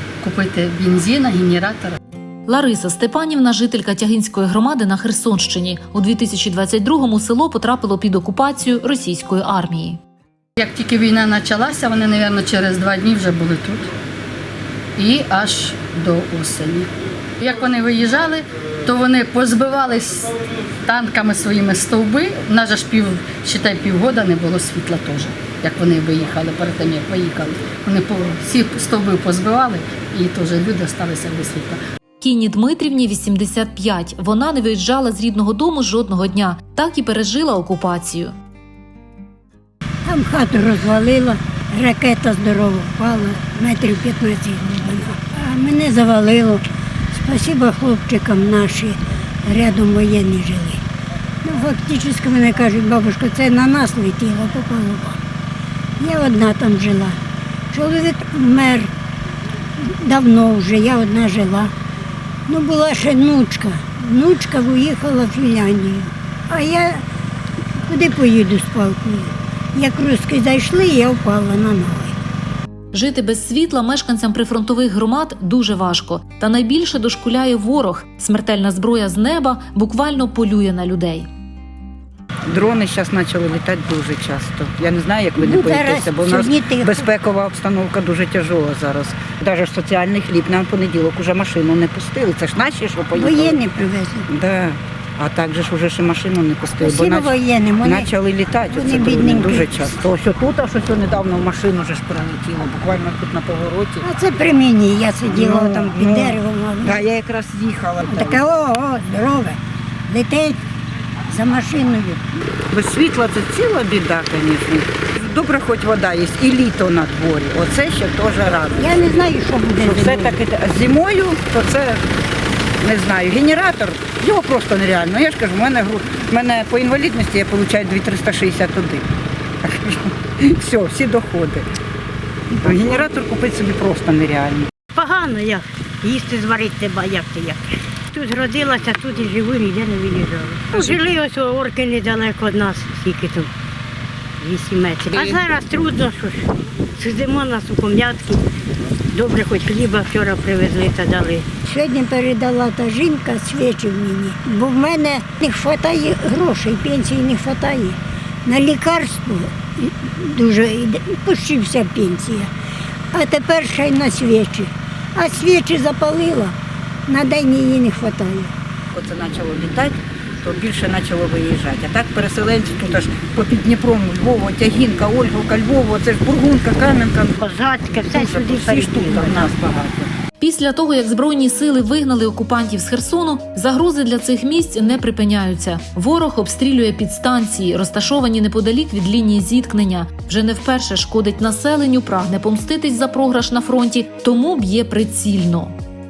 купити бензин, генератор. Лариса Степанівна, жителька Тягинської громади на Херсонщині. У 2022-му село потрапило під окупацію російської армії. Як тільки війна почалася, вони, мабуть, через два дні вже були тут. І аж до осені. Як вони виїжджали, то вони позбивали танками своїми стовби. У нас же ж пів, считай, півгода не було світла теж, як вони виїхали, перед тим, як виїхали. Вони по- всі стовби позбивали і теж люди залишилися без світла. Кіні Дмитрівні 85. Вона не виїжджала з рідного дому жодного дня, так і пережила окупацію. Там хату розвалила, ракета здорова впала, метрів 15 глибина. А мене завалило. Спасибо хлопчикам наші рядом воєнні жили. Ну, фактично мене кажуть, бабушка, це на нас летіло, попало. Я одна там жила. Чоловік вмер давно вже, я одна жила. Ну, була ще внучка. Внучка виїхала в Фінляндію. А я куди поїду з палкою? Як руски зайшли, я впала на ноги. Жити без світла мешканцям прифронтових громад дуже важко. Та найбільше дошкуляє ворог. Смертельна зброя з неба буквально полює на людей. Дрони зараз почали літати дуже часто. Я не знаю, як ви не Ну, боїтеся, бо у нас сьогодні тихо. безпекова обстановка дуже тяжела зараз. Навіть соціальний хліб нам в понеділок уже машину не пустили. Це ж наші, що поїхали. Воєнні привезли. Да. А так же ж уже ще машину не пустили, бо нач... воєнним. Вони почали літати. вони Оце бідненькі. дуже часто. Ось тут, а щось недавно в машину вже ж прилетіло, буквально тут на повороті. а це при мені. Я сиділа Ну, там під ну. деревом. а Да, я якраз їхала. Таке о, о, здорове. Летить за машиною. Без світла це ціла біда, звісно. Добре, хоч вода є, і літо на дворі. Оце ще теж радує. Я не знаю, що буде. Що зимою. все-таки зимою, то це не знаю. Генератор, його просто нереально. Я ж кажу, в мене, в мене по інвалідності я отримую 2361. Так що Все, всі доходи. Генератор купити собі просто нереально. Погано як. Їсти зварити треба, як ти як. Тут зродилася, тут і живу, ніде не виїжджала. Ну, жили ось у орки недалеко від нас, скільки тут. 8 метрів. А зараз трудно, що ж. Сидимо на суком'ятки. Добре, хоч хліба вчора привезли та дали. Сьогодні передала та жінка свічі мені, бо в мене не вистачає грошей, пенсії не вистачає. На лікарство дуже йде, почти вся пенсія. А тепер ще й на свічі. А свічі запалила, на день її не вистачає. Оце почало літати, то більше почало виїжджати. А так переселенці тут аж по під Дніпром, Львова, Тягінка, Ольговка, Львова, це ж Бургунка, Кам'янка. Козацьке, все сюди всі ж тут в нас багато. Після того, як збройні сили вигнали окупантів з Херсону, загрози для цих місць не припиняються. Ворог обстрілює підстанції, розташовані неподалік від лінії зіткнення. Вже не вперше шкодить населенню, прагне помститись за програш на фронті, тому б'є прицільно.